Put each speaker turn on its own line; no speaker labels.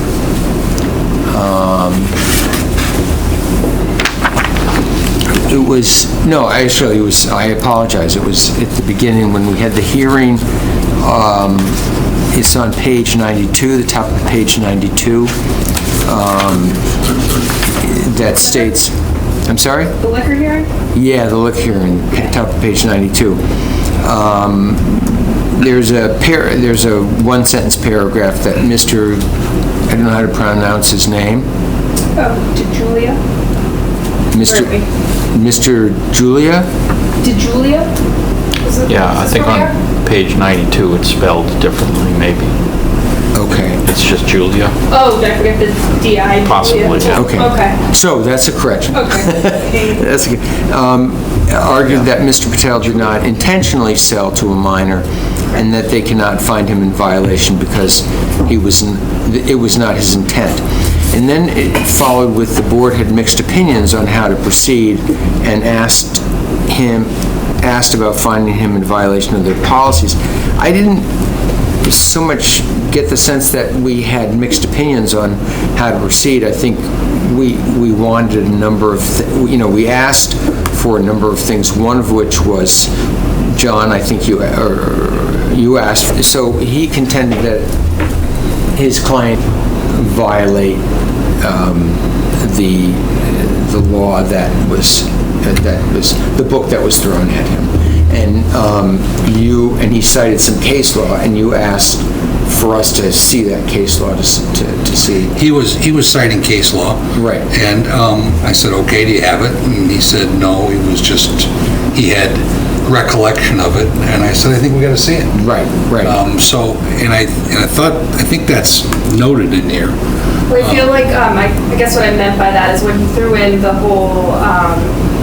Um, It was, no, actually, it was, I apologize, it was at the beginning when we had the hearing, um, it's on page 92, the top of page 92, um, that states, I'm sorry?
The liquor hearing?
Yeah, the look here in top of page 92. Um, There's a par, there's a one-sentence paragraph that Mr., I don't know how to pronounce his name,
Oh, did Julia?
Mr.
Murphy.
Mr. Julia?
Did Julia? Is it-
Yeah, I
is this
think
where we
on
are?
page 92, it's spelled differently, maybe.
Okay,
It's just Julia.
Oh, did I forget the DI? Julia?
Possibly, yeah.
okay.
Okay,
So that's a correction.
okay.
That's, good. Um, argued that Mr. Patel did not intentionally sell to a minor and that they cannot find him in violation because he was, n- it was not his intent. And then it followed with the board had mixed opinions on how to proceed and asked him, asked about finding him in violation of their policies. I didn't so much get the sense that we had mixed opinions on how to proceed. I think we, we wanted a number of, thi- you know, we asked for a number of things, one of which was, John, I think you, or you asked, so he contended that his client violate um, the, the law that was, that was, the book that was thrown at him. And um, you, and he cited some case law, and you asked for us to see that case law to, s- to to see.
He was, he was citing case law.
Right.
And um, I said, okay, do you have it? And he said, no, he was just, he had recollection of it. And I said, I think we gotta see it.
Right, right.
Um, So, and I, and I thought, I think that's noted in here.
Well, I feel like, um, I, I guess what I meant by that is when you threw in the whole, um,